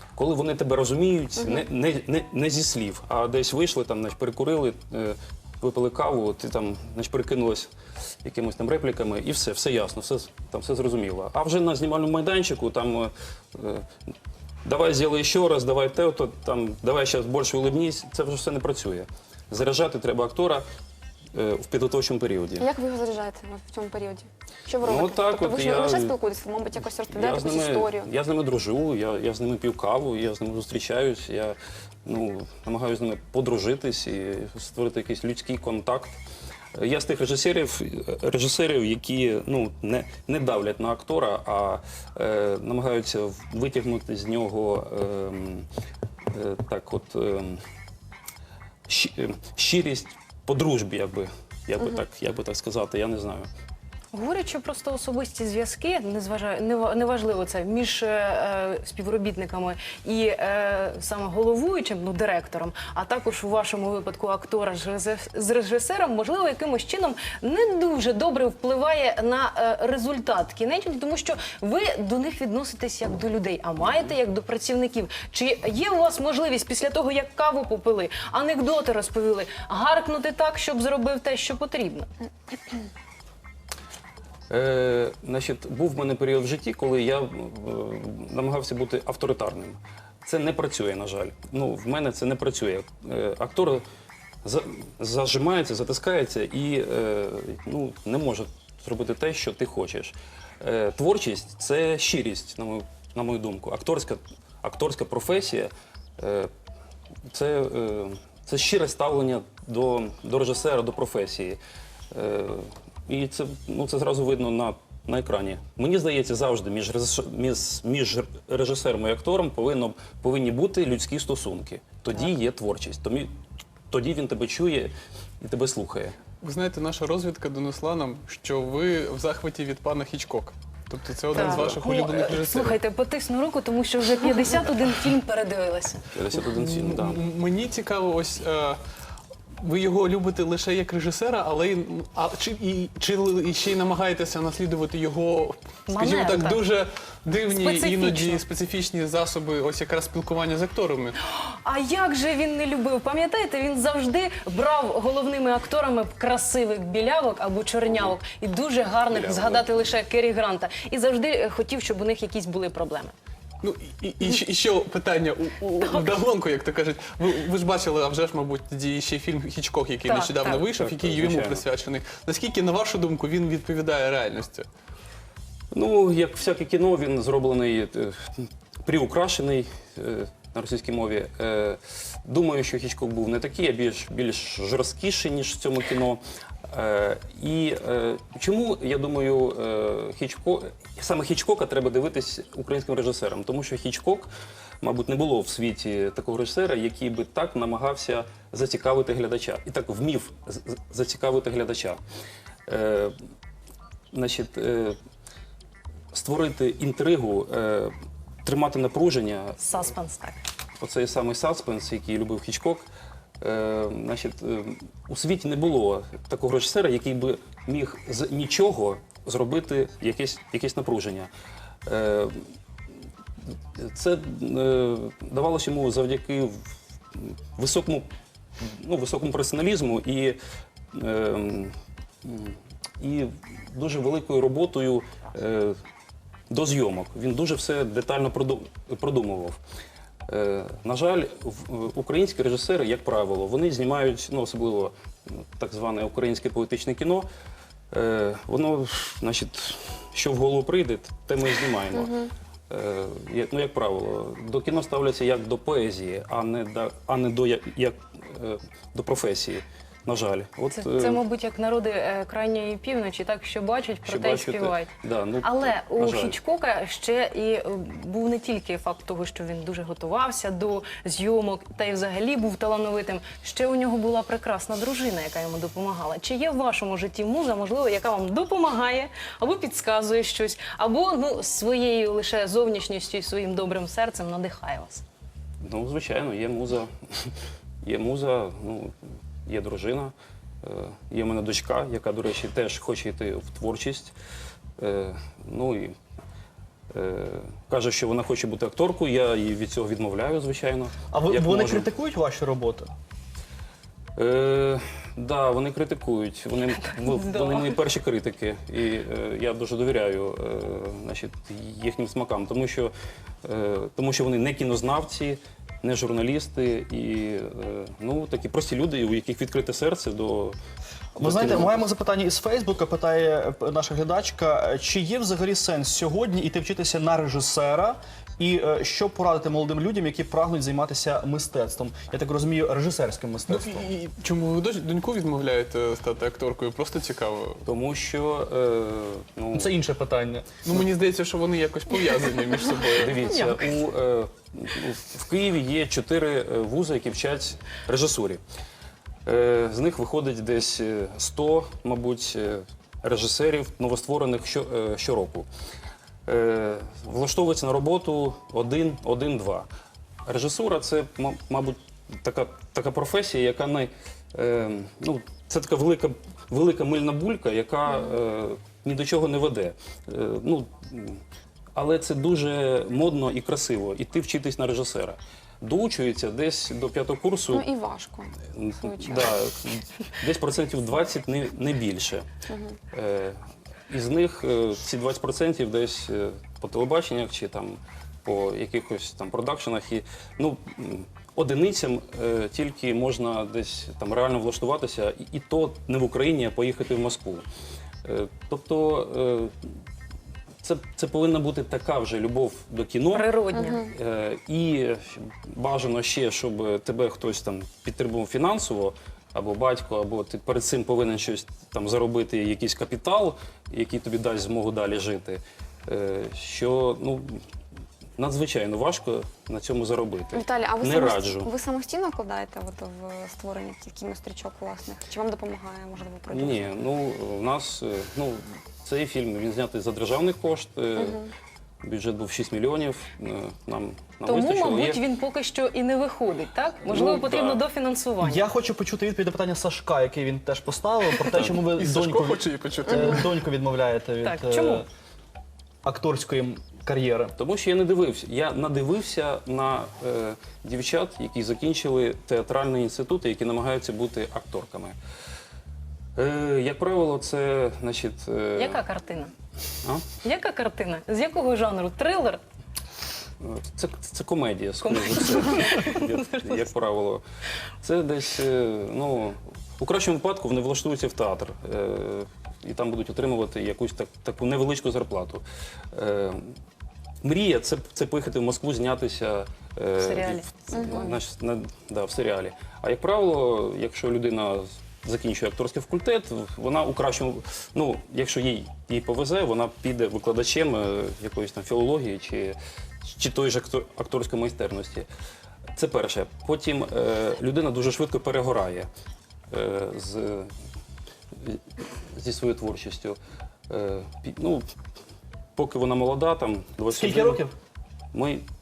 Коли вони тебе розуміють не, не, не, не зі слів, а десь вийшли, там, значить, перекурили, е, випили каву, ти там значить, перекинулась якимось там репліками, і все, все ясно, все, там все зрозуміло. А вже на знімальному майданчику там е, е, давай зробай ще раз, давай те, то, там, давай зараз більше улибнись, це вже все не працює. Заряджати треба актора е, в підготовчому періоді. Як ви його заряджаєте в цьому періоді? Що ви Ну, так тобто, от ви ж я- лише спілкуєтеся, ви, мабуть, якось розповідаєте якусь історію. я з ними дружу, я, я з ними п'ю каву, я з ними зустрічаюсь, я ну, намагаюся з ними подружитись і створити якийсь людський контакт. Я з тих режисерів, режисерів які ну, не, не давлять на актора, а е, намагаються витягнути з нього ем, е, так от, ем, щ- ем, щирість по дружбі, як би, як так, як би так сказати, я не знаю. Говорячи просто особисті зв'язки, незважаю, нева- неважливо це між е, е, співробітниками і е, саме головуючим, ну директором, а також у вашому випадку актора з режисером, можливо, якимось чином не дуже добре впливає на результат кінечний, тому що ви до них відноситесь як до людей, а маєте як до працівників. Чи є у вас можливість після того, як каву попили, анекдоти розповіли, гаркнути так, щоб зробив те, що потрібно? Е, значить, був в мене період в житті, коли я е, намагався бути авторитарним. Це не працює, на жаль. Ну, в мене це не працює. Е, актор за, зажимається, затискається і е, ну, не може зробити те, що ти хочеш. Е, творчість це щирість, на мою, на мою думку. Акторська, акторська професія е, це, е, це щире ставлення до, до режисера, до професії. Е, і це, ну, це зразу видно на, на екрані. Мені здається, завжди між, між, між режисером і актором повинно, повинні бути людські стосунки. Тоді є творчість. Тоді, тоді він тебе чує і тебе слухає. Ви знаєте, наша розвідка донесла нам, що ви в захваті від пана Хічкока. Тобто це один з ваших Ну, улюблених е, режисерів. Слухайте, потисну руку, тому що вже 51 фільм передивилася. 51 фільм, так. М- Мені цікаво, ось е, ви його любите лише як режисера, але й- а, чи, і, чи і ще й намагаєтеся наслідувати його, скажімо Манер, так, так. дуже дивні, Специфічно. іноді специфічні засоби, ось якраз спілкування з акторами. А як же він не любив? Пам'ятаєте, він завжди брав головними акторами красивих білявок або чорнявок і дуже гарних Білявок, згадати лише Керрі Гранта. І завжди е, хотів, щоб у них якісь були проблеми. Ну і, і, і, ще- і ще питання у, у вдогонку, як то кажуть. Ви, ви ж бачили, а вже ж, мабуть, тоді ще фільм Хічкок, який Так, нещодавно так. вийшов, Так, який так, йому звичайно. присвячений. Наскільки, на вашу думку, він відповідає реальності? Ну, як всяке кіно, він зроблений е, приукрашений е, на російській мові. Е, Думаю, що Хічкок був не такий, а більш, більш жорсткіший, ніж в цьому кіно. Е, І е, чому, я думаю, е, Хічко, саме Хічкока треба дивитись українським режисерам, тому що Хічкок, мабуть, не було в світі такого режисера, який би так намагався зацікавити глядача і так вмів зацікавити глядача. Значить, створити інтригу, тримати напруження, Саспенс так. оцей самий саспенс, який любив Хічкок. Е, значить, е, у світі не було такого режисера, який би міг з нічого зробити якесь, якесь напруження. Е, це е, давалося йому завдяки високому, ну, високому професіоналізму і, е, і дуже великою роботою до зйомок. Він дуже все детально продумував. Е, на жаль, в- українські режисери, як правило, вони знімають, ну особливо так зване українське поетичне кіно. Е, воно, значить, що в голову прийде, те ми і знімаємо. Е, ну, як правило, до кіно ставляться як до поезії, а не до, а не до, як, е, до професії. На жаль, от Це, е, це, мабуть, як народи е, крайньої півночі, так що бачать, що те й співають. Да, ну, Але у жаль. Хічкока ще і е, був не тільки факт того, що він дуже готувався до зйомок, та й взагалі був талановитим. Ще у нього була прекрасна дружина, яка йому допомагала. Чи є в вашому житті муза, можливо, яка вам допомагає або підказує щось, або ну своєю лише зовнішністю і своїм добрим серцем надихає вас? Ну, звичайно, є муза. Є муза, ну, є дружина, е, є в мене дочка, яка, до речі, теж хоче йти в творчість. Е, Ну і е, каже, що вона хоче бути акторкою, я її від цього відмовляю, звичайно. А ви, вони можу. критикують вашу роботу? Е, да, вони критикують. Вони, вони мої перші критики. І е, я дуже довіряю е, значить, їхнім смакам, тому що, е, тому що вони не кінознавці, не журналісти і е, ну, такі прості люди, у яких відкрите серце до. Ви знаєте, маємо запитання із Фейсбука. Питає наша глядачка: чи є взагалі сенс сьогодні іти вчитися на режисера? І е, що порадити молодим людям, які прагнуть займатися мистецтвом? Я так розумію, режисерським Ну, мистецтвом. і, і чому ви доньку відмовляєте стати акторкою? Просто цікаво. Тому що е, ну, Це інше питання. Ну мені здається, що вони якось пов'язані між собою. Дивіться, у, е, в Києві є чотири е, вузи, які вчать режисурі. Е, з них виходить десь е, 100, мабуть, е, режисерів новостворених що, е, щороку. Е, влаштовується на роботу один, один-два. Режисура це, ма- мабуть, така, така професія, яка не, е, ну, це така велика, велика мильна булька, яка е, ні до чого не веде. Е, ну, але це дуже модно і красиво іти вчитись на режисера. Доучується десь до п'ятого курсу. Ну і важко. Да, десь процентів 20, не, не більше. Е, із них е, ці 20% десь е, по телебаченнях чи там по якихось там продакшенах. І, ну, м, одиницям е, тільки можна десь там реально влаштуватися, і, і то не в Україні, а поїхати в Москву. Е, тобто е, це, це повинна бути така вже любов до кіно. Природня. Е, І бажано ще, щоб тебе хтось там підтримував фінансово, або батько, або ти перед цим повинен щось там заробити, якийсь капітал, який тобі дасть змогу далі жити. Е, Що ну надзвичайно важко на цьому заробити. Віталій, а ви, не раджу. ви самостійно вкладаєте от в створення кінострічок власних? Чи вам допомагає, можливо, продюсер? Ні, ну у нас е, ну цей фільм він знятий за державний кошт. е, Бюджет був 6 мільйонів. е, Нам, нам Тому, вистачило. мабуть, він поки що і не виходить, так? Можливо, Ну, потрібно так. дофінансування. Я хочу почути відповідь на питання Сашка, який він теж поставив, про те, чому ви І Сашко доньку, хоче її почути. е, доньку відмовляєте від Так, е, чому? акторської кар'єри. Тому що я не дивився. Я надивився на е, дівчат, які закінчили театральні інститути, які намагаються бути акторками. Е, як правило, це значить. Е, Яка картина? А? Яка картина? З якого жанру? Трилер? Це, це комедія, скоріш як, як правило. Це десь, е, ну, у кращому випадку вони влаштуються в театр. Е, і там будуть отримувати якусь так, таку невеличку зарплату. Е, мрія це, це поїхати в Москву, знятися е, В серіалі. в- на, на, да, в серіалі. А як правило, якщо людина закінчує акторський факультет, вона у кращому, ну, якщо їй, їй повезе, вона піде викладачем е, якоїсь там філології чи, чи тої ж акторської майстерності. Це перше. Потім е, людина дуже швидко перегорає е, з, зі своєю творчістю. Е, ну, поки вона молода, там 21, Скільки років? Ми,